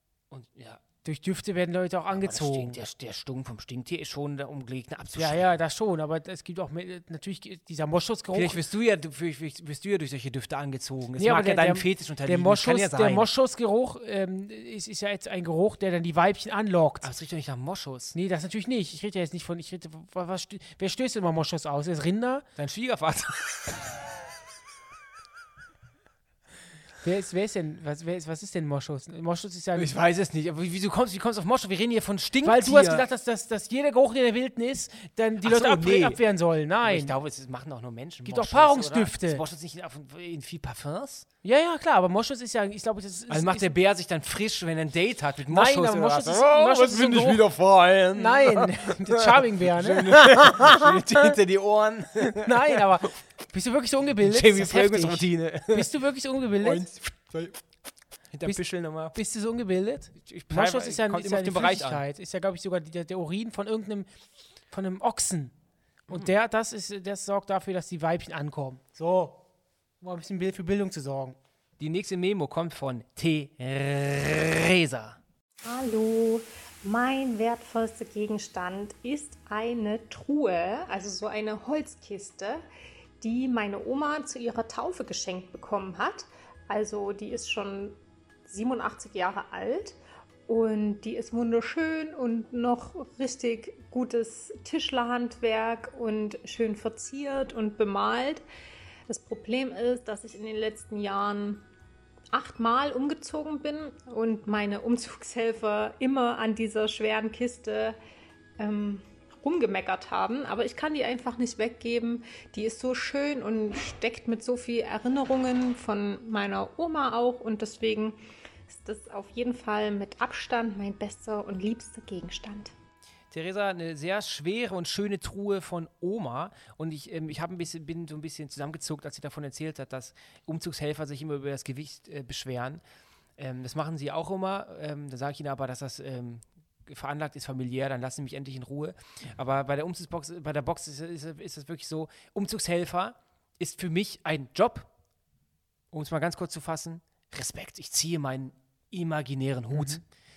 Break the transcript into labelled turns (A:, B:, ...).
A: Und ja,
B: Durch Düfte werden Leute auch
A: aber das
B: angezogen.
A: Stink, der, der Stunk vom Stinktier ist schon da umgelegt,
B: Ja,
A: abzuschrecken.
B: ja, das schon, aber es gibt auch mehr- natürlich ge- dieser Moschusgeruch.
A: Vielleicht wirst du ja, du- vielleicht wirst du ja durch solche Düfte angezogen. Das
B: Nee, aber
A: mag ja
B: der-
A: deinem
B: der-
A: Fetisch unterliegen.
B: Der
A: Kann
B: Moschus,
A: ja sein.
B: der Moschusgeruch ähm, ist, ist ja jetzt ein Geruch, der dann die Weibchen anlockt.
A: Aber es riecht doch nicht nach Moschus.
B: Nee, das natürlich nicht. Ich rede ja jetzt nicht von, ich rede, wa- was, stö- wer stößt immer Moschus aus? Ist Rinder?
A: Dein Schwiegervater.
B: Wer ist, wer ist denn, was, wer ist, was ist denn Moschus? Moschus ist ja
A: Ich weiß es nicht. Aber wieso kommst, wie kommst du auf Moschus? Wir reden hier von Stinktier.
B: Weil du hast gesagt, dass, dass, dass jeder Geruch in der Wildnis dann die
A: Ach
B: Leute
A: so,
B: abwe-
A: nee.
B: abwehren sollen.
A: Aber Ich
B: Nein.
A: glaube, es machen auch nur Menschen.
B: Gibt auch
A: Moschus, oder?
B: Paarungsdüfte.
A: Ist Moschus nicht auf, in viel Parfums?
B: Ja, ja, klar, aber Moschus ist ja, ich glaube, das ist.
A: Also macht
B: ist,
A: der Bär sich dann frisch, wenn er ein Date hat mit
B: Nein,
A: Moschus?
B: aber
A: oder
B: Moschus
A: was? Oh,
B: ist- Moschus
A: was
B: ist so
A: bin ich
B: groß.
A: wieder fallen?
B: Nein, der Charming-Bär, ne?
A: Hinter die Ohren.
B: Nein, aber bist du wirklich so ungebildet?
A: Jamie
B: Das ist heftig.
A: Fragrance Routine.
B: Bist du wirklich so ungebildet?
A: Hinter
B: Bist-
A: Pischel nochmal.
B: Bist du so ungebildet?
A: Ich-
B: Moschus ist ja,
A: kommt
B: ist ja eine
A: immer auf den Bereich an.
B: Flüssigkeit. Ist ja, glaube ich, sogar die, der, der Urin von irgendeinem von einem Ochsen. Und der, das ist, das sorgt dafür, dass die Weibchen ankommen. So. Um ein bisschen Bild- für Bildung zu sorgen.
A: Die nächste Memo kommt von Theresa.
C: Hallo, mein wertvollster Gegenstand ist eine Truhe, also so eine Holzkiste, die meine Oma zu ihrer Taufe geschenkt bekommen hat. Also die ist schon 87 Jahre alt und die ist wunderschön und noch richtig gutes Tischlerhandwerk und schön verziert und bemalt. Das Problem ist, dass ich in den letzten Jahren achtmal umgezogen bin und meine Umzugshelfer immer an dieser schweren Kiste ähm, rumgemeckert haben. Aber ich kann die einfach nicht weggeben. Die ist so schön und steckt mit so viel Erinnerungen von meiner Oma auch. Und deswegen ist das auf jeden Fall mit Abstand mein bester und liebster Gegenstand.
A: Theresa, eine sehr schwere und schöne Truhe von Oma. Und ich, ähm, ich hab ein bisschen, bin so ein bisschen zusammengezuckt, als sie davon erzählt hat, dass Umzugshelfer sich immer über das Gewicht äh, beschweren. Ähm, das machen sie auch immer. Ähm, da sage ich ihnen aber, dass das ähm, veranlagt ist familiär, dann lassen sie mich endlich in Ruhe. Aber bei der Umzugsbox, bei der Box ist, ist, ist das wirklich so, Umzugshelfer ist für mich ein Job. Um es mal ganz kurz zu fassen, Respekt. Ich ziehe meinen imaginären Hut.